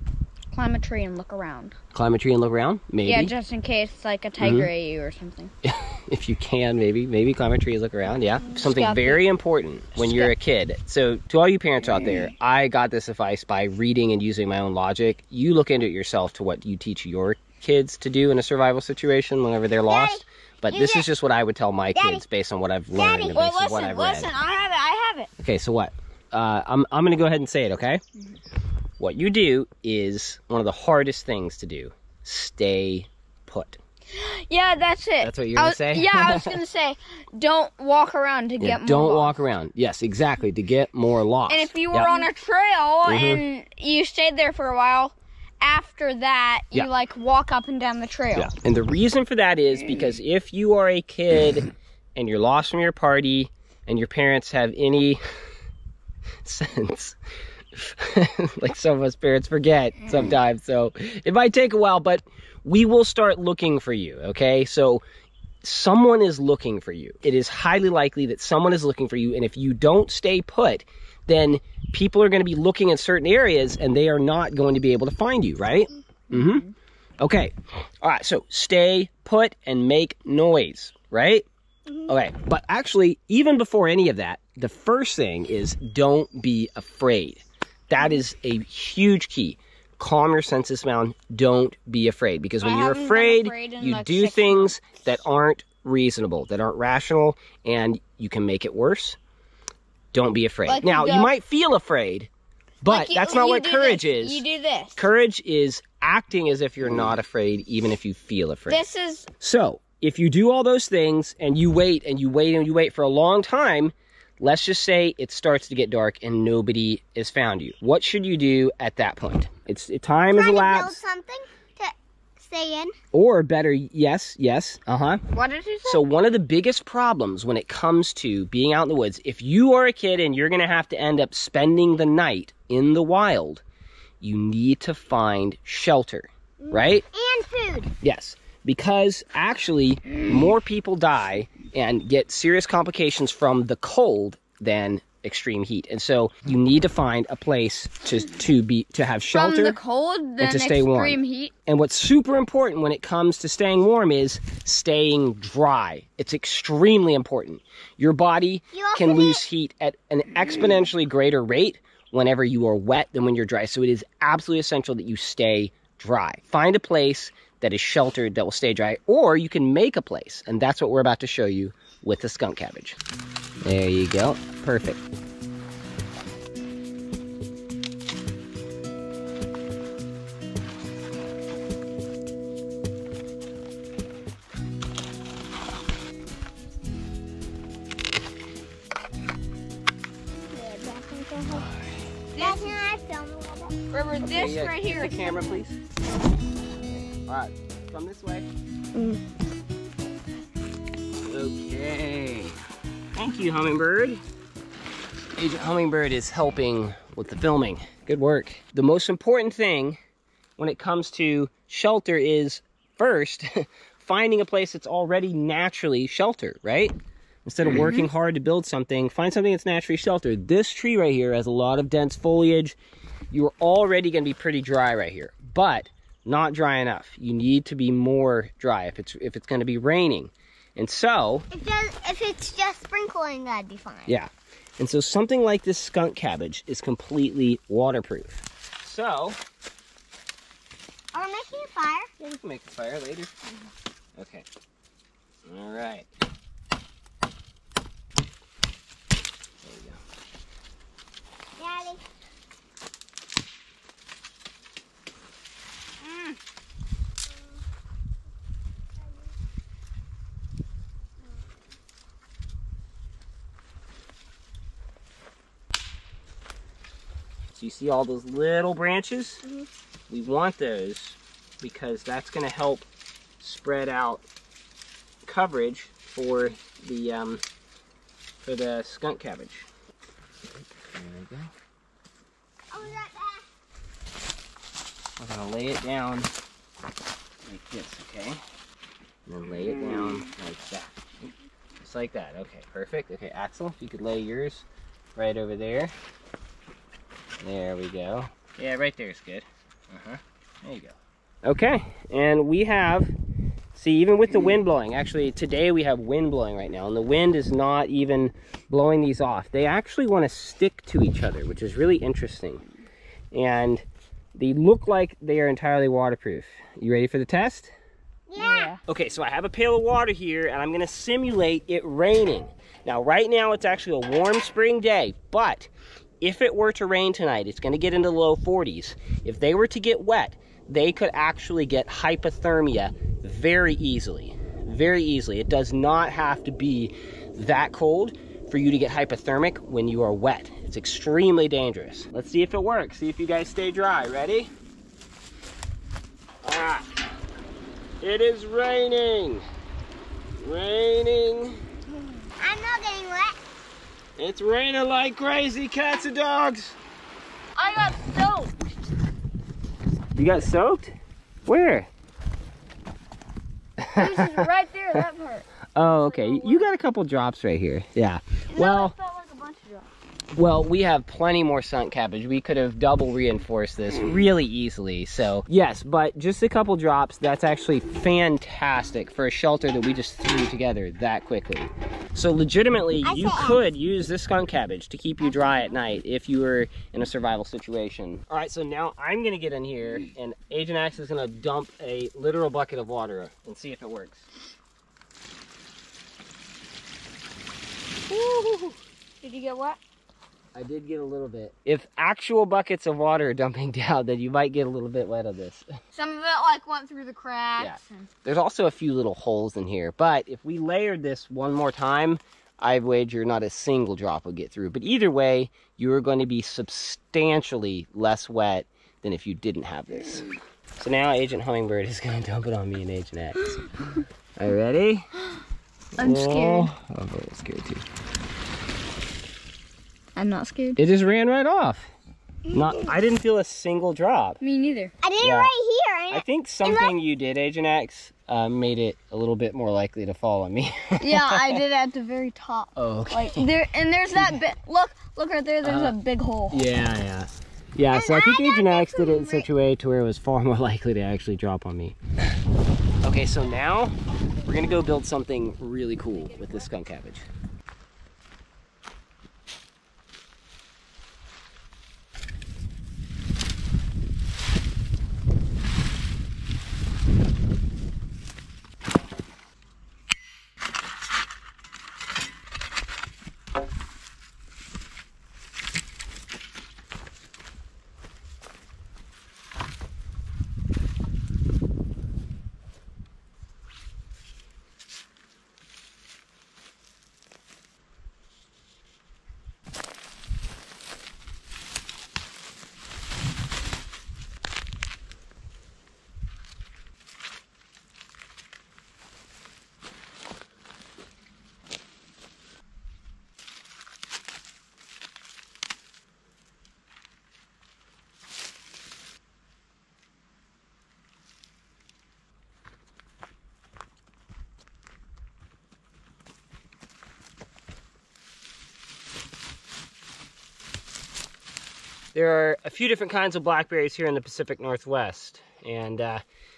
Climb a tree and look around. Climb a tree and look around? Maybe. Yeah, just in case like a tiger Mhm. ate you or something. if you can, maybe, maybe climb a tree and look around. Yeah, something Scout the- very important when you're a kid. So, to all you parents out there, I got this advice by reading and using my own logic. You look into it yourself to what you teach your kids to do in a survival situation whenever they're lost. But this is just what I would tell my Daddy. kids based on what I've learned and Well, based on what I've read. listen. I have it. I have it. Okay, so what? Uh, I'm I'm gonna go ahead and say it. Okay. What you do is one of the hardest things to do. Stay put. Yeah, that's it. That's what you're gonna say? Yeah, I was gonna say, don't walk around to Yeah, get more. don't lost. walk around. Yes, exactly. To get more lost. And if you were Yep. on a trail Mhm. and you stayed there for a while, after that, you Yeah. like walk up and down the trail. Yeah. And the reason for that is because if you are a kid and you're lost from your party and your parents have any sense, like some of us parents forget sometimes, so it might take a while, but we will start looking for you, okay? So someone is looking for you. It is highly likely that someone is looking for you, and if you don't stay put, then people are going to be looking in certain areas and they are not going to be able to find you, right? Mm-hmm. Okay. All right. So stay put and make noise, right? Okay. But actually, even before any of that, the first thing is don't be afraid. That is a huge key. Calm your senses down. Don't be afraid because when I you're afraid, afraid you like do things that aren't reasonable, that aren't rational, and you can make it worse. Don't be afraid. Like now, you you might feel afraid, but Like you- that's not what courage this. is. You do this. Courage is acting as if you're not afraid, even if you feel afraid. This is So, if you do all those things and you wait and you wait and you wait for a long time, let's just say it starts to get dark and nobody has found you. What should you do at that point? It's time has Trying to build elapsed, something to stay in. or better, yes, yes, uh huh. what did you say? So one of the biggest problems when it comes to being out in the woods, if you are a kid and you're going to have to end up spending the night in the wild, you need to find shelter, right? And food. Yes, because actually more people die and get serious complications from the cold than extreme heat. And so you need to find a place to to be to have From shelter. the cold, then to stay warm. heat. And what's super important when it comes to staying warm is staying dry. It's extremely important. Your body You can need- lose heat at an exponentially greater rate whenever you are wet than when you're dry. So it is absolutely essential that you stay dry. Find a place that is sheltered that will stay dry, or you can make a place. And that's what we're about to show you with the skunk cabbage. There you go. Perfect. That's when I film a little bit. Remember this yeah, right get here. The camera, please. All right, come this way. Okay. Thank you, Hummingbird. Agent Hummingbird is helping with the filming. Good work. The most important thing when it comes to shelter is first finding a place that's already naturally sheltered, right? Instead of mm-hmm. working hard to build something, find something that's naturally sheltered. This tree right here has a lot of dense foliage. You're already going to be pretty dry right here, but not dry enough. You need to be more dry if it's if it's going to be raining. And so, If, just, if it's just sprinkling, that'd be fine. yeah. And so something like this skunk cabbage is completely waterproof. So, Are we making a fire? yeah, we can make a fire later. Mm-hmm. Okay. All right. There we go. Daddy. So you see all those little branches? We want those because that's going to help spread out coverage for the um, for the skunk cabbage. There we go. Oh, is gonna lay it down like this, okay? And then lay it down like that. Just like that. Okay, perfect. Okay, Axel, if you could lay yours right over there. There we go. Yeah, right there is good. Uh-huh. There you go. Okay, and we have see even with the wind blowing, actually today we have wind blowing right now, and the wind is not even blowing these off. They actually want to stick to each other, which is really interesting. And they look like they are entirely waterproof. You ready for the test? Yeah. Okay, so I have a pail of water here and I'm gonna simulate it raining. Now, right now it's actually a warm spring day, but if it were to rain tonight, it's gonna get into the low 40s. If they were to get wet, they could actually get hypothermia very easily. Very easily. It does not have to be that cold for you to get hypothermic when you are wet. It's extremely dangerous. Let's see if it works. See if you guys stay dry. Ready? Ah. It is raining. Raining. I'm not getting wet. It's raining like crazy cats and dogs. I got soaked. You got soaked? Where? This is right there, that part. Oh, okay. You got a couple drops right here. Yeah. Well, felt like a bunch of drops. Well, we have plenty more skunk cabbage. We could have double reinforced this really easily. So, yes, but just a couple drops. That's actually fantastic for a shelter that we just threw together that quickly. So, legitimately, you um, could use this skunk cabbage to keep you dry at night if you were in a survival situation. All right, so now I'm going to get in here and Agent Axe is going to dump a literal bucket of water and see if it works. Did you get wet? I did get a little bit. If actual buckets of water are dumping down, then you might get a little bit wet of this. Some of it like went through the cracks. and- There's also a few little holes in here, but if we layered this one more time, I wager not a single drop would get through. But either way, you are going to be substantially less wet than if you didn't have this. So now Agent Hummingbird is going to dump it on me and Agent Axe. Are you ready? I'm scared. Oh, I'm a little scared too. I'm not scared. It just ran right off. Not, I didn't feel a single drop. Me neither. I did Yeah. it right here. I And think something you did, Agent Axe, uh, made it a little bit more likely to fall on me. Yeah, I did it at the very top. oh, okay. Like there, and there's that bit. Look, look right there. There's Uh, a big hole. Yeah, yeah. Yeah, And so I think I Agent Axe did it in such a way to where it was far more likely to actually drop on me. Okay, so now we're gonna go build something really cool with this skunk cabbage. Thank you. There are a few different kinds of blackberries here in the Pacific Northwest, and uh,